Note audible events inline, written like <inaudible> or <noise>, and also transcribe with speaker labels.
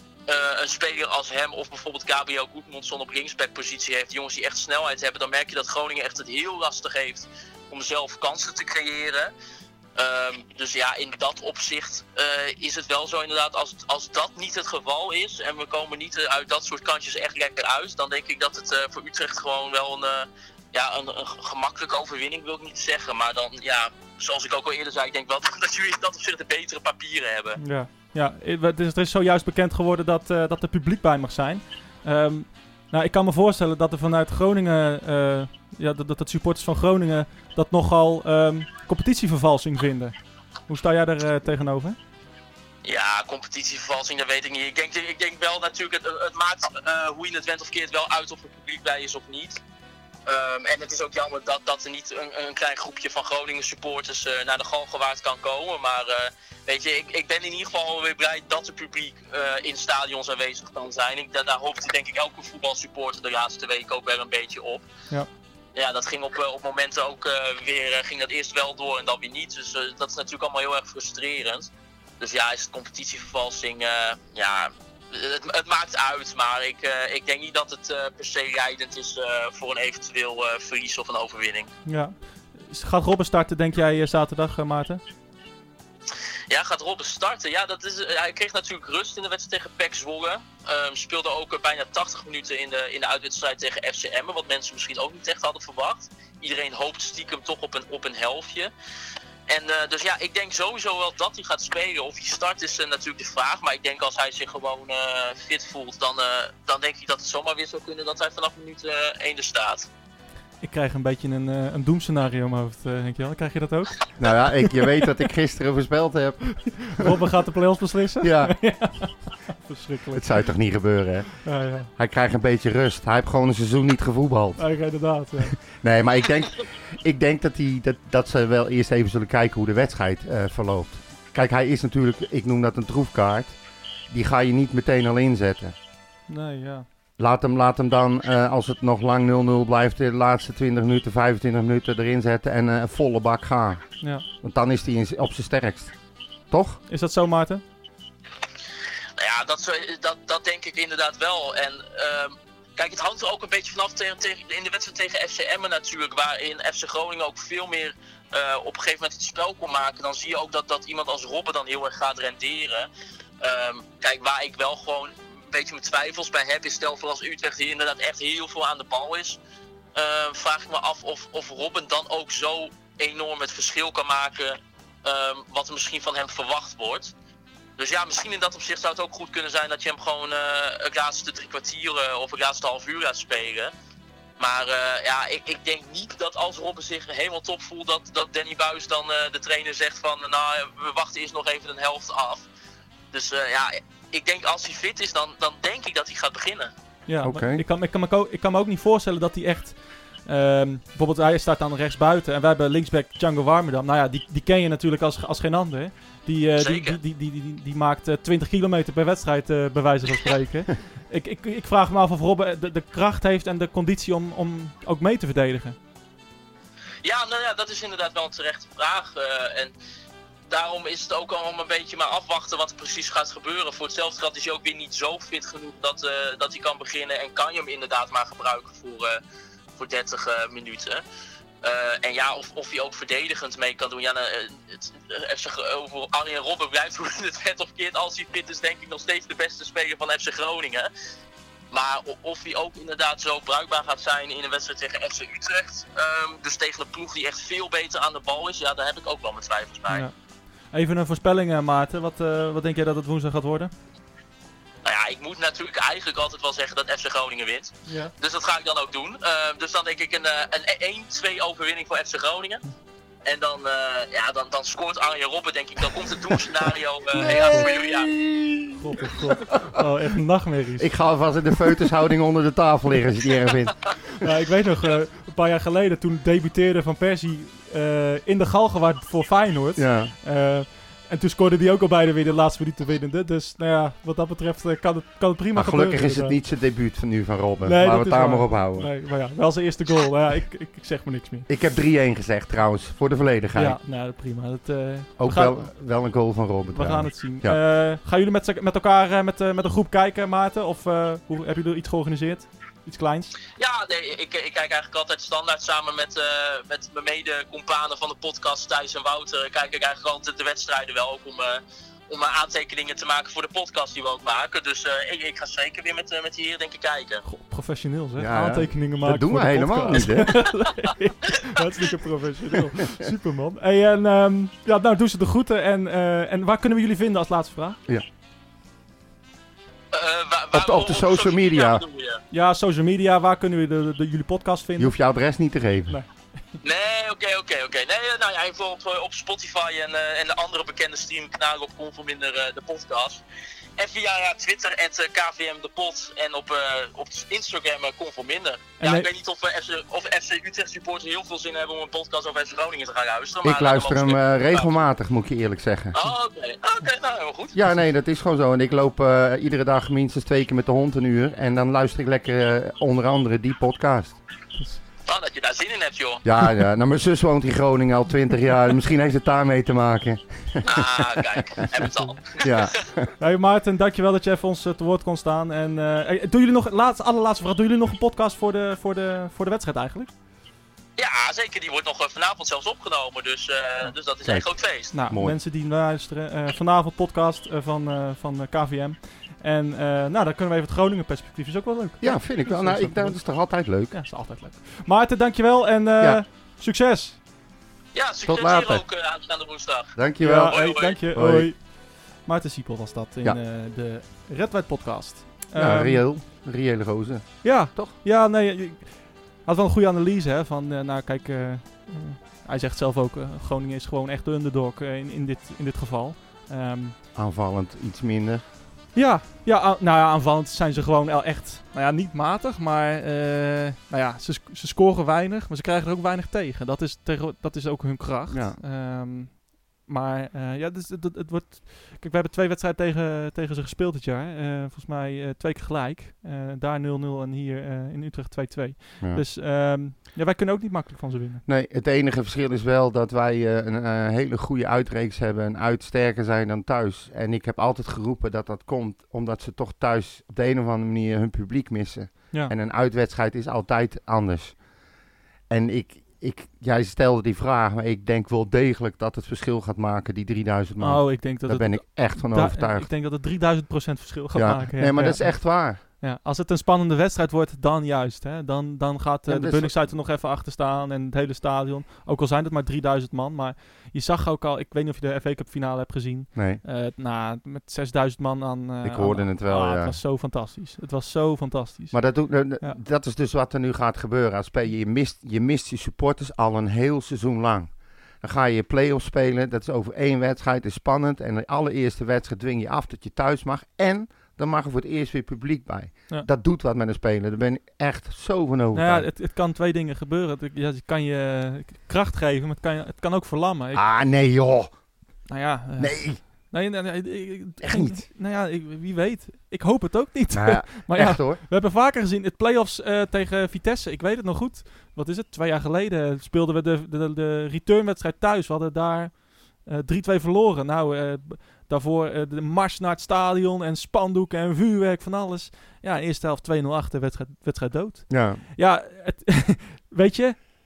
Speaker 1: eh, een speler als hem of bijvoorbeeld Gabriel Goedmondson op linksbackpositie heeft. Jongens die echt snelheid hebben, dan merk je dat Groningen echt het heel lastig heeft om zelf kansen te creëren. Ehm, dus ja, in dat opzicht eh, is het wel zo inderdaad, als, als dat niet het geval is en we komen niet eh, uit dat soort kantjes echt lekker uit, dan denk ik dat het eh, voor Utrecht gewoon wel een, eh, ja, een, een gemakkelijke overwinning wil ik niet zeggen. Maar dan, ja, zoals ik ook al eerder zei, ik denk wel <laughs> dat jullie in dat opzicht de betere papieren hebben.
Speaker 2: Ja. ja eh, het is, er is zojuist bekend geworden dat, eh, dat er publiek bij mag zijn. Ehm, nou, ik kan me voorstellen dat er vanuit Groningen, eh, ja, dat, dat, dat supporters van Groningen dat nogal ehm, competitievervalsing vinden. Hoe sta jij daar eh, tegenover?
Speaker 1: Ja, competitievervalsing, dat weet ik niet. Ik denk, ik denk wel natuurlijk, het, het maakt eh, hoe je het went of keert wel uit of er publiek bij is of niet. Ehm, en het is ook jammer dat, dat er niet een, een klein groepje van Groningen supporters eh, naar de Galgenwaard kan komen. Maar eh, weet je, ik, ik ben in ieder geval weer blij dat er publiek eh, in stadions aanwezig kan zijn. Ik, daar, daar hoopt denk ik elke voetbalsupporter de laatste week ook weer een beetje op.
Speaker 2: Ja.
Speaker 1: ja, dat ging op, eh, op momenten ook eh, weer, eh, ging dat eerst wel door en dan weer niet. Dus eh, dat is natuurlijk allemaal heel erg frustrerend. Dus ja, is het competitievervalsing, eh, ja, het, het maakt uit. Maar ik, eh, ik denk niet dat het eh, per se rijdend is eh, voor een eventueel eh, verlies of een overwinning.
Speaker 2: Ja. Gaat Robben starten, denk jij, eh, zaterdag, eh, Maarten?
Speaker 1: Ja, gaat Robben starten. Ja, dat is, eh, hij kreeg natuurlijk rust in de wedstrijd tegen PEC Zwolle. Ehm, speelde ook eh, bijna 80 minuten in de, in de uitwedstrijd tegen FC Emmen. Wat mensen misschien ook niet echt hadden verwacht. Iedereen hoopt stiekem toch op een, op een helftje. En eh, dus ja, ik denk sowieso wel dat hij gaat spelen. Of hij start is eh, natuurlijk de vraag. Maar ik denk als hij zich gewoon eh, fit voelt, dan, eh, dan denk ik dat het zomaar weer zou kunnen dat hij vanaf minuut eh 1 er staat.
Speaker 2: Ik krijg een beetje een, eh, een doemscenario in mijn hoofd, eh Henk-Jan. Krijg je dat ook?
Speaker 3: Nou ja, ik, je weet dat ik gisteren voorspeld heb.
Speaker 2: <laughs> Robben gaat de play-offs beslissen?
Speaker 3: Ja,
Speaker 2: Verschrikkelijk.
Speaker 3: het zou toch niet gebeuren, hè?
Speaker 2: Ja, ja.
Speaker 3: Hij krijgt een beetje rust. Hij heeft gewoon een seizoen niet gevoetbald.
Speaker 2: Ja, ik- inderdaad. Ja.
Speaker 3: Nee, maar ik denk, ik denk dat, die, dat, dat ze wel eerst even zullen kijken hoe de wedstrijd eh, verloopt. Kijk, hij is natuurlijk, ik noem dat een troefkaart. Die ga je niet meteen al inzetten.
Speaker 2: Nee, ja.
Speaker 3: Laat hem, laat hem dan, eh, als het nog lang 0-0 blijft, de laatste 20 minuten, 25 minuten erin zetten en eh, een volle bak gaan.
Speaker 2: ja.
Speaker 3: Want dan is hij in z- op zijn sterkst. Toch?
Speaker 2: Is dat zo, Maarten?
Speaker 1: Nou ja, dat, zou- dat, dat denk ik inderdaad wel. En ehm, kijk, het hangt er ook een beetje vanaf tegen, tegen- in de wedstrijd tegen FC Emmen natuurlijk. Waarin FC Groningen ook veel meer eh, op een gegeven moment het spel kon maken. Dan zie je ook dat, dat iemand als Robben dan heel erg gaat renderen. Ehm, kijk, waar ik wel gewoon een beetje mijn twijfels bij heb. Is stel voor als Utrecht hier inderdaad echt heel veel aan de bal is. eh, vraag ik me af of, of Robben dan ook zo enorm het verschil kan maken. ehm, wat er misschien van hem verwacht wordt. Dus ja, misschien in dat opzicht zou het ook goed kunnen zijn dat je hem gewoon eh het laatste drie kwartier eh, of het laatste half uur laat spelen. Maar eh, ja, ik, ik denk niet dat als Robben zich helemaal top voelt, dat, dat Danny Buis dan eh, de trainer zegt van nou, we wachten eerst nog even een helft af. Dus eh, ja, ik denk als hij fit is, dan, dan denk ik dat hij gaat beginnen.
Speaker 2: Ja, maar
Speaker 3: Oké.
Speaker 2: ik, kan, ik, kan me ook, ik kan me ook niet voorstellen dat hij echt... ehm, bijvoorbeeld, hij staat dan rechtsbuiten en wij hebben linksback Django Warmerdam. Nou ja, die, die ken je natuurlijk als, als geen ander. Die, eh, die, die,
Speaker 1: Zeker.
Speaker 2: die, die, die, die maakt eh, 20 kilometer per wedstrijd, eh, bij wijze van spreken. ik, ik, ik vraag me af of Robben de, de kracht heeft en de conditie om, om ook mee te verdedigen.
Speaker 1: Ja, nou ja, dat is inderdaad wel een terechte vraag. eh, en daarom is het ook allemaal een beetje maar afwachten wat er precies gaat gebeuren. Voor hetzelfde geld is hij ook weer niet zo fit genoeg dat, eh, dat hij kan beginnen. En kan je hem inderdaad maar gebruiken voor, eh, voor 30 eh, minuten. Eh, en ja, of, of hij ook verdedigend mee kan doen. Ja, nou, eh, het, eh, FC Gro- over Arjen Robben blijft <laughs> hoe het werd of keert. Als hij fit is, denk ik nog steeds de beste speler van FC Groningen. Maar o- of hij ook inderdaad zo bruikbaar gaat zijn in een wedstrijd tegen FC Utrecht. ehm, dus tegen een ploeg die echt veel beter aan de bal is. Ja, daar heb ik ook wel mijn twijfels bij.
Speaker 2: Ja. Even een voorspelling, eh, Maarten. Wat, eh, wat denk jij dat het woensdag gaat worden?
Speaker 1: Nou ja, ik moet natuurlijk eigenlijk altijd wel zeggen dat FC Groningen wint.
Speaker 2: Ja.
Speaker 1: Dus dat ga ik dan ook doen. Ehm, dus dan denk ik een, eh, een 1-2 overwinning voor FC Groningen. En dan, eh, ja, dan, dan scoort Arjen Robben, denk ik. Dan komt het doelscenario eh helaas voor jullie aan.
Speaker 2: God, oh god. Oh, echt nachtmerries.
Speaker 3: Ik ga alvast in de feutushouding onder de tafel liggen als je het niet erg vindt.
Speaker 2: Ja, ik weet nog, eh, een paar jaar geleden toen debuteerde Van Persie eh, in de Galgenwaard voor Feyenoord.
Speaker 3: Ja.
Speaker 2: Eh, en toen scoorde die ook al beide weer de laatste minuut de winnende. Dus nou ja, wat dat betreft eh, kan, het, kan het prima
Speaker 3: Maar gelukkig
Speaker 2: gebeuren,
Speaker 3: is het
Speaker 2: inderdaad.
Speaker 3: niet zijn debuut van nu van Robben.
Speaker 2: Nee,
Speaker 3: Laten we het
Speaker 2: dat is
Speaker 3: daar
Speaker 2: waar.
Speaker 3: maar op houden.
Speaker 2: Nee, maar ja, wel zijn eerste goal. Nou ja, ik, ik, ik zeg maar niks meer.
Speaker 3: Ik heb 3-1 gezegd trouwens, voor de volledigheid.
Speaker 2: Ja, nou prima. Dat, eh,
Speaker 3: Ook
Speaker 2: we gaan,
Speaker 3: wel, wel een goal van Robben
Speaker 2: We gaan
Speaker 3: trouwens.
Speaker 2: het zien. Eh, gaan jullie met, z'n- met elkaar, eh, met, eh, met een groep kijken, Maarten? Of eh, hoe, heb jullie er iets georganiseerd? Iets kleins?
Speaker 1: Ja, nee, ik, ik kijk eigenlijk altijd standaard samen met, eh, met mijn mede-companen van de podcast, Thijs en Wouter. Kijk ik eigenlijk altijd de wedstrijden wel, ook om, eh, om eh, aantekeningen te maken voor de podcast die we ook maken. Dus eh, ik, ik ga zeker weer met, eh, met die heren denken kijken.
Speaker 2: Goh, professioneel zeg.
Speaker 3: Ja, ja.
Speaker 2: Aantekeningen maken.
Speaker 3: Dat doen
Speaker 2: voor
Speaker 3: we
Speaker 2: de
Speaker 3: helemaal
Speaker 2: podcast.
Speaker 3: niet, hè?
Speaker 2: <laughs> Hartstikke professioneel. Superman. Hey, en ehm, ja, nou doen ze de groeten. En, eh, en waar kunnen we jullie vinden als laatste vraag?
Speaker 1: Eh, waar- waar-
Speaker 3: Op de- op de social media.
Speaker 1: bedoel je?
Speaker 2: Ja, social media. Waar kunnen we de, de, jullie podcast
Speaker 3: Je
Speaker 2: vinden?
Speaker 3: hoeft je adres niet te geven.
Speaker 1: Nee, oké, oké, oké. Nee, eh, nou ja, even op, eh, op Spotify en, eh, en de andere bekende streamkanalen op Conforminder eh, de podcast. En via ja, Twitter, at, eh, KVM de pot. En op, eh, op Instagram, eh, Conforminder. Ja,
Speaker 2: nee-
Speaker 1: ik weet niet of, eh, FC, of FC Utrecht supporters heel veel zin hebben om een podcast over FC Groningen te gaan luisteren. Maar
Speaker 3: Ik luister hem
Speaker 1: eh,
Speaker 3: eh, regelmatig, moet ik je eerlijk zeggen.
Speaker 1: Oh, oké. Oké, nou helemaal goed.
Speaker 3: Ja, nee, dat is gewoon zo. En ik loop eh, iedere dag minstens twee keer met de hond een uur. En dan luister ik lekker eh, onder andere die podcast.
Speaker 1: Nou, dat je daar zin in hebt, joh.
Speaker 2: <laughs>
Speaker 3: Ja, ja. Nou, mijn zus woont in Groningen al 20 jaar. Misschien heeft het daarmee te maken.
Speaker 1: Ah,
Speaker 3: <laughs>
Speaker 1: kijk, hebben het al.
Speaker 3: Ja.
Speaker 2: Hey Maarten, dankjewel dat je even ons eh, te woord kon staan. En eh, eh, doen jullie nog, laatst, allerlaatste vraag, doen jullie nog een podcast voor de, voor de, voor de wedstrijd eigenlijk?
Speaker 1: Ja, zeker. Die wordt nog eh, vanavond zelfs opgenomen. Dus, eh, dus dat is
Speaker 3: Kijk.
Speaker 1: een groot feest.
Speaker 2: Nou,
Speaker 3: Mooi.
Speaker 2: mensen die luisteren, eh, vanavond podcast eh, van, eh, van eh, KVM. En eh, nou, dan kunnen we even het Groningen perspectief, is ook wel leuk.
Speaker 3: ja, vind ik wel. Nou, ik, nou, dat is toch altijd leuk.
Speaker 2: Ja, is altijd leuk. Maarten, dankjewel en eh,
Speaker 3: Ja.
Speaker 2: succes!
Speaker 1: Ja, succes hier
Speaker 3: later.
Speaker 1: ook eh, aanstaande woensdag.
Speaker 3: Dankjewel.
Speaker 2: Ja,
Speaker 1: Hoi,
Speaker 2: hey,
Speaker 1: hoi.
Speaker 2: dank je. Hoi.
Speaker 3: Hoi.
Speaker 2: Maarten Siepel was dat in
Speaker 3: Ja.
Speaker 2: eh, de Red White podcast.
Speaker 3: Ja,
Speaker 2: Ehm,
Speaker 3: reëel. Reële gozer.
Speaker 2: Ja,
Speaker 3: Toch?
Speaker 2: Ja, nee. je- je- Had wel een goede analyse, hè? Van, eh, nou, kijk, eh, eh, hij zegt zelf ook: eh, Groningen is gewoon echt de underdog eh, in, in, dit, in dit geval. Ehm,
Speaker 3: Aanvallend iets minder.
Speaker 2: ja, ja, a- nou ja, aanvallend zijn ze gewoon wel echt, nou ja, niet matig, maar eh, nou ja, ze, sc- ze scoren weinig, maar ze krijgen er ook weinig tegen. Dat is, tegen, dat is ook hun kracht.
Speaker 3: Ja.
Speaker 2: Ehm, maar eh, ja, dus, het, het, het wordt. Kijk, we hebben twee wedstrijden tegen, tegen ze gespeeld dit jaar. Eh, volgens mij eh, twee keer gelijk. Eh, daar 0-0 en hier eh, in Utrecht 2-2.
Speaker 3: Ja.
Speaker 2: Dus ehm, ja, wij kunnen ook niet makkelijk van ze winnen.
Speaker 3: Nee, het enige verschil is wel dat wij eh, een eh, hele goede uitreeks hebben en uit sterker zijn dan thuis. En ik heb altijd geroepen dat dat komt omdat ze toch thuis op de een of andere manier hun publiek missen.
Speaker 2: Ja.
Speaker 3: En een uitwedstrijd is altijd anders. En ik, ik, jij stelde die vraag, maar ik denk wel degelijk dat het verschil gaat maken, die 3000 man.
Speaker 2: oh, ik denk dat
Speaker 3: Daar
Speaker 2: het,
Speaker 3: ben ik echt van
Speaker 2: da-
Speaker 3: overtuigd.
Speaker 2: Ik denk dat het 3000 verschil gaat
Speaker 3: ja.
Speaker 2: maken. ja.
Speaker 3: Nee, maar
Speaker 2: Ja.
Speaker 3: dat is echt waar.
Speaker 2: Ja, als het een spannende wedstrijd wordt, dan juist. Hè? Dan, dan gaat eh,
Speaker 3: Ja,
Speaker 2: de
Speaker 3: dus-
Speaker 2: Bunningsuit er nog even achter staan en het hele stadion. Ook al zijn het maar 3000 man. Maar je zag ook al, ik weet niet of je de FA Cup finale hebt gezien.
Speaker 3: Nee,
Speaker 2: eh, nou, met 6000 man aan... eh,
Speaker 3: ik hoorde
Speaker 2: aan-
Speaker 3: het wel,
Speaker 2: Ah,
Speaker 3: ja.
Speaker 2: Het was zo fantastisch. Het was zo fantastisch.
Speaker 3: Maar dat, doet, eh,
Speaker 2: Ja.
Speaker 3: dat is dus wat er nu gaat gebeuren. Als PSV je mist, je mist je supporters al een heel seizoen lang. Dan ga je play-offs spelen. Dat is over één wedstrijd. is spannend. En de allereerste wedstrijd dwing je af dat je thuis mag. En dan mag er voor het eerst weer publiek bij.
Speaker 2: Ja.
Speaker 3: Dat doet wat met een speler. Daar ben ik echt zo van
Speaker 2: nou ja,
Speaker 3: overtuigd.
Speaker 2: het, het kan twee dingen gebeuren. Het, ja, het kan je eh, kracht geven, maar het kan, je- het kan ook verlammen. Ik-
Speaker 3: ah, nee joh.
Speaker 2: nou ja, eh, <laughs>
Speaker 3: Nee.
Speaker 2: Nee, nee, nee, ik- ik-
Speaker 3: Echt niet.
Speaker 2: Nou ja, ik- wie weet. Ik hoop het ook niet.
Speaker 3: Nou ja,
Speaker 2: <laughs> maar ja,
Speaker 3: echt hoor.
Speaker 2: we hebben vaker gezien het play-offs eh, tegen Vitesse. Ik weet het nog goed. Wat is het? Twee jaar geleden speelden we de, de, de returnwedstrijd thuis. We hadden daar eh, 3-2 verloren. Nou, eh, b- daarvoor eh, de mars naar het stadion en spandoeken en vuurwerk van alles. Ja, eerste helft 2-0 achter, wedstrijd, wedstrijd dood.
Speaker 3: Ja.
Speaker 2: Ja, het, <laughs> weet je?